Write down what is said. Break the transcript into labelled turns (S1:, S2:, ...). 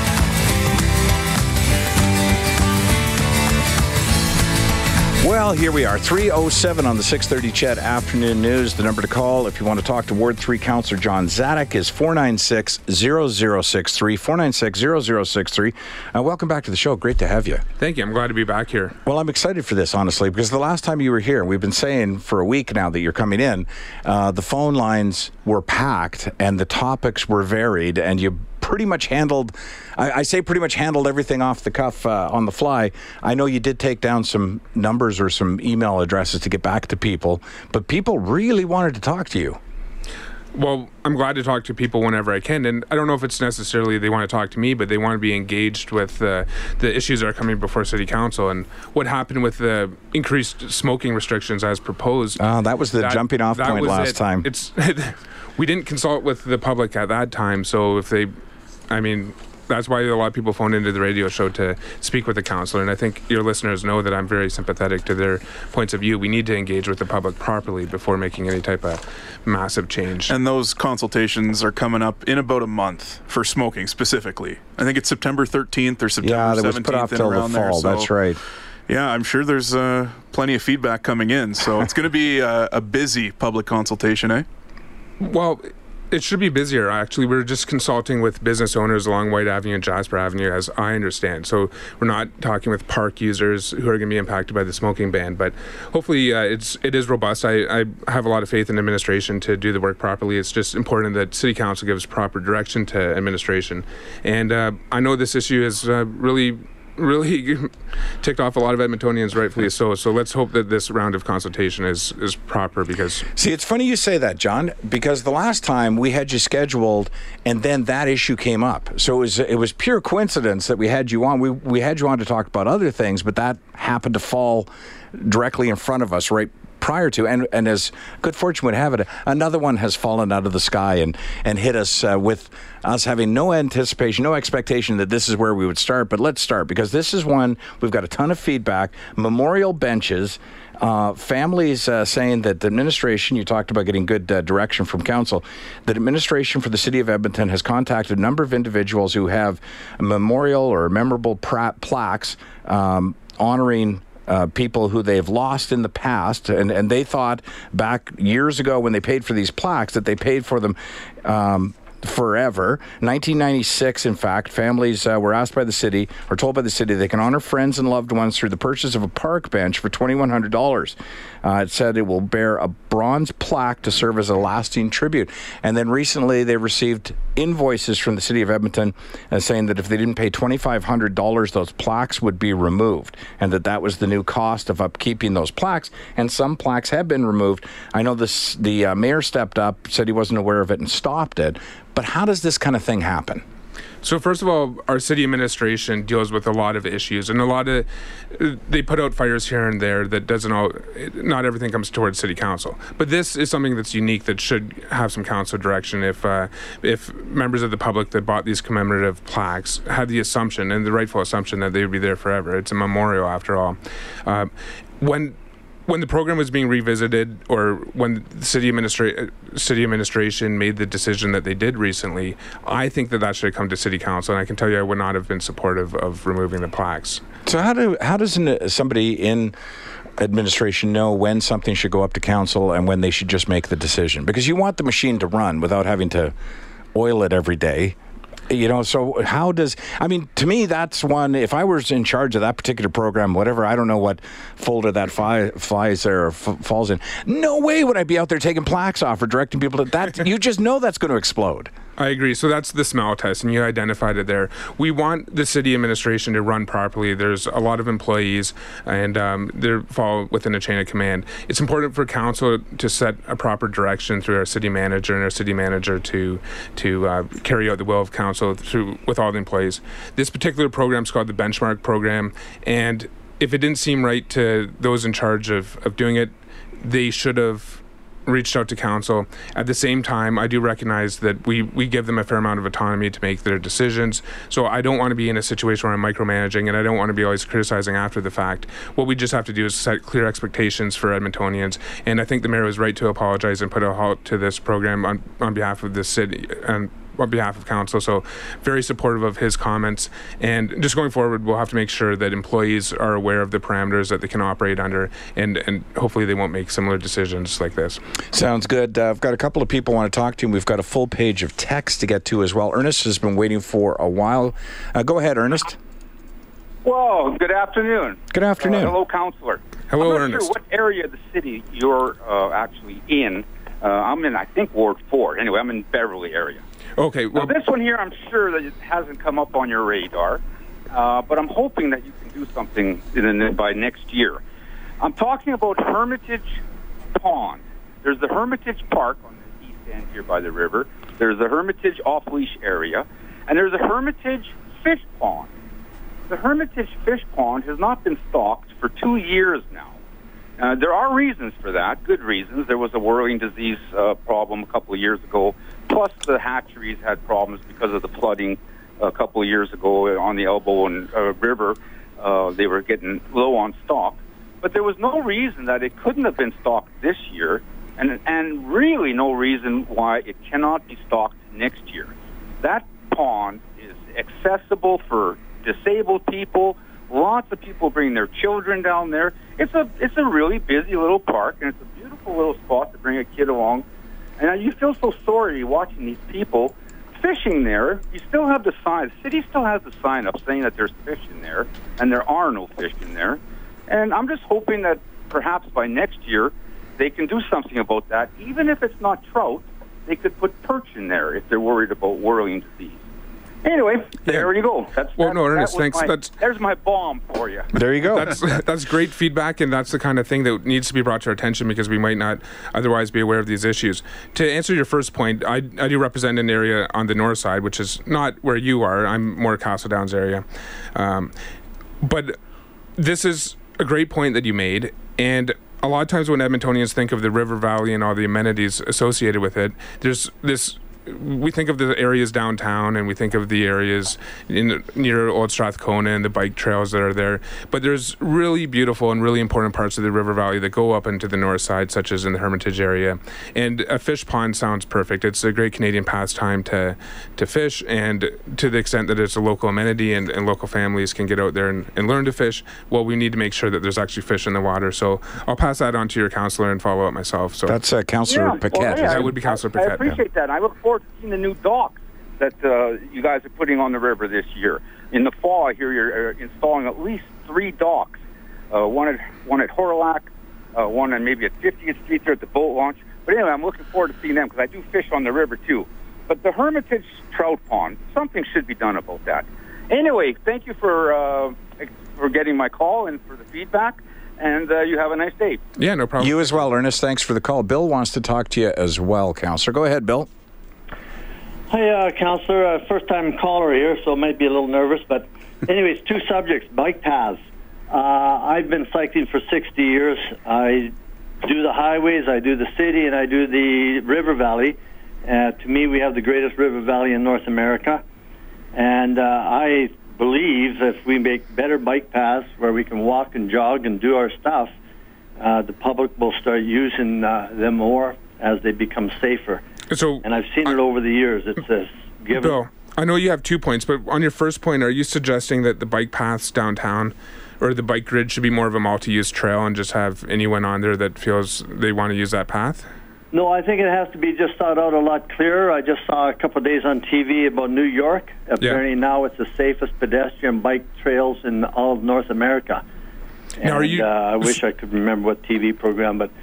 S1: Well, here we are, 307 on the 630 CHED Afternoon News. The number to call if you want to talk to Ward 3 Councillor John Zadok is 496-0063, 496-0063. Uh, welcome back to the show. Great to have you.
S2: Thank you. I'm glad to be back here.
S1: Well, I'm excited for this, honestly, because the last time you were here, we've been saying for a week now that you're coming in, uh, the phone lines were packed and the topics were varied, and you pretty much handled, I, I, say pretty much handled everything off the cuff uh, on the fly. I know you did take down some numbers or some email addresses to get back to people, but people really wanted to talk to you.
S2: Well, I'm glad to talk to people whenever I can, and I don't know if it's necessarily they want to talk to me, but they want to be engaged with uh, the issues that are coming before City Council and what happened with the increased smoking restrictions as proposed.
S1: Uh, that was the that, jumping off point last
S2: it.
S1: time.
S2: It's we didn't consult with the public at that time, so if they I mean, that's why a lot of people phone into the radio show to speak with the counselor. And I think your listeners know that I'm very sympathetic to their points of view. We need to engage with the public properly before making any type of massive change.
S3: And those consultations are coming up in about a month for smoking specifically. I think it's September 13th or September
S1: yeah,
S3: that
S1: 17th. was put off till the fall. There, so
S3: that's
S1: right.
S3: Yeah, I'm sure there's uh, plenty of feedback coming in. So it's going to be a, a busy public consultation, eh?
S2: Well, it should be busier. Actually, we're just consulting with business owners along Whyte Avenue and Jasper Avenue, as I understand. So we're not talking with park users who are going to be impacted by the smoking ban. But hopefully, uh, it's it is robust. I, I have a lot of faith in administration to do the work properly. It's just important that City Council gives proper direction to administration. And uh, I know this issue is uh, really really ticked off a lot of Edmontonians, rightfully so. So let's hope that this round of consultation is is proper because.
S1: See, it's funny you say that, John, because the last time we had you scheduled, and then that issue came up. So it was it was pure coincidence that we had you on. We we had you on to talk about other things, but that happened to fall directly in front of us right prior to, and, and as good fortune would have it, another one has fallen out of the sky and, and hit us uh, with us having no anticipation, no expectation that this is where we would start. But let's start because this is one we've got a ton of feedback. Memorial benches. Uh, families uh, saying that the administration, you talked about getting good uh, direction from council, that administration for the city of Edmonton has contacted a number of individuals who have memorial or memorable pra- plaques um, honoring uh, people who they've lost in the past, and, and they thought back years ago when they paid for these plaques that they paid for them. Um, forever. 1996, in fact, families uh, were asked by the city or told by the city they can honor friends and loved ones through the purchase of a park bench for $2,100. Uh, it said it will bear a bronze plaque to serve as a lasting tribute. And then recently they received invoices from the city of Edmonton uh, saying that if they didn't pay $2,500, those plaques would be removed, and that that was the new cost of upkeeping those plaques. And some plaques have been removed. I know this. The uh, mayor stepped up, said he wasn't aware of it, and stopped it. But how does this kind of thing happen?
S2: So first of all, our city administration deals with a lot of issues, and a lot of they put out fires here and there that doesn't all. Not everything comes towards city council, but this is something that's unique that should have some council direction. If uh, if members of the public that bought these commemorative plaques had the assumption and the rightful assumption that they would be there forever, it's a memorial after all. Uh, when when the program was being revisited, or when the city administra- city administration made the decision that they did recently, I think that that should have come to city council, and I can tell you, I would not have been supportive of removing the plaques.
S1: So how do how does somebody in administration know when something should go up to council and when they should just make the decision? Because you want the machine to run without having to oil it every day you know so how does i mean to me that's one if i was in charge of that particular program whatever i don't know what folder that fly, flies there or f- falls in. No way would i be out there taking plaques off or directing people to that. You just know that's going to explode
S2: I agree. So that's the smell test, and you identified it there. We want the city administration to run properly. There's a lot of employees, and um, they fall within a chain of command. It's important for council to set a proper direction through our city manager and our city manager to to uh, carry out the will of council through with all the employees. This particular program is called the Benchmark Program, and if it didn't seem right to those in charge of, of doing it, they should have reached out to council. At the same time, I do recognize that we, we give them a fair amount of autonomy to make their decisions. So I don't want to be in a situation where I'm micromanaging and I don't want to be always criticizing after the fact. What we just have to do is set clear expectations for Edmontonians. And I think the mayor was right to apologize and put a halt to this program on, on behalf of the city and on behalf of council. So very supportive of his comments. And just going forward, we'll have to make sure that employees are aware of the parameters that they can operate under, and and hopefully they won't make similar decisions like this.
S1: Sounds good. Uh, I've got a couple of people want to talk to you. We've got a full page of text to get to as well. Ernest has been waiting for a while. Uh, go ahead, Ernest.
S4: Well, good afternoon.
S1: Good afternoon.
S4: Uh, hello, counselor.
S2: Hello,
S4: I'm not
S2: Ernest.
S4: Sure what area of the city you're uh, actually in? Uh, I'm in, I think, Ward Four. Anyway, I'm in Beverly area.
S2: Okay,
S4: Now,
S2: well,
S4: this one here, I'm sure that it hasn't come up on your radar, uh, but I'm hoping that you can do something in the, by next year. I'm talking about Hermitage Pond. There's the Hermitage Park on the east end here by the river. There's the Hermitage off leash area, and there's a Hermitage Fish Pond. The Hermitage Fish Pond has not been stocked for two years now. Uh, there are reasons for that, good reasons. There was a whirling disease uh, problem a couple of years ago. Plus, the hatcheries had problems because of the flooding a couple of years ago on the Elbow and uh, River. Uh, they were getting low on stock, but there was no reason that it couldn't have been stocked this year, and and really no reason why it cannot be stocked next year. That pond is accessible for disabled people. Lots of people bring their children down there. It's a it's a really busy little park, and it's a beautiful little spot to bring a kid along. And you feel so sorry watching these people fishing there. You still have the sign. The city still has the sign up saying that there's fish in there, and there are no fish in there. And I'm just hoping that perhaps by next year they can do something about that. Even if it's not trout, they could put perch in there if they're worried about whirling disease. Anyway, there you go. That's
S2: Well,
S4: that-
S2: no,
S4: that
S2: Ernest,
S4: was
S2: thanks.
S4: my-
S2: That's-
S4: there's my bomb for you.
S1: There you go.
S2: that's that's great feedback, and that's the kind of thing that needs to be brought to our attention because we might not otherwise be aware of these issues. To answer your first point, I, I do represent an area on the north side, which is not where you are. I'm more Castle Downs area, um, but this is a great point that you made, and a lot of times when Edmontonians think of the River Valley and all the amenities associated with it, there's this. We think of the areas downtown, and we think of the areas in near Old Strathcona and the bike trails that are there. But there's really beautiful and really important parts of the River Valley that go up into the north side, such as in the Hermitage area. And a fish pond sounds perfect. It's a great Canadian pastime to to fish, and to the extent that it's a local amenity and, and local families can get out there and, and learn to fish. Well, we need to make sure that there's actually fish in the water. So I'll pass that on to your counselor and follow up myself. So
S1: That's uh, Councillor
S4: well,
S1: Paquette.
S4: hey,
S2: That
S4: I-
S2: would be Councillor
S4: I, I
S2: Paquette, yeah.
S4: appreciate that. I look forward to seeing the new docks that uh, you guys are putting on the river this year. In the fall, I hear you're uh, installing at least three docks. Uh, one at one at Horlock, uh, one on maybe at 50th Street there at the boat launch. But anyway, I'm looking forward to seeing them because I do fish on the river too. But the Hermitage Trout Pond, something should be done about that. Anyway, thank you for uh, for getting my call and for the feedback. And uh, you have a nice day.
S2: yeah, no problem.
S1: You as well, Ernest. Thanks for the call. Bill wants to talk to you as well, Councillor. Go ahead, Bill.
S5: Hi, uh, Counselor. Uh, first time caller here, so I might be a little nervous. But, anyways, two subjects bike paths. Uh, I've been cycling for 60 years. I do the highways, I do the city, and I do the river valley. Uh, to me, we have the greatest river valley in North America. And uh, I believe if we make better bike paths where we can walk and jog and do our stuff, uh, the public will start using uh, them more as they become safer.
S2: So
S5: And I've seen it over the years. It's a given.
S2: Bill, I know you have two points, but on your first point, are you suggesting that the bike paths downtown or the bike grid should be more of a multi-use trail and just have anyone on there that feels they want to use that path?
S5: No, I think it has to be just thought out a lot clearer. I just saw a couple of days on TV about New York. Apparently now it's the safest pedestrian bike trails in all of North America. And
S2: Now, are you-
S5: uh, I wish I could remember what TV program, but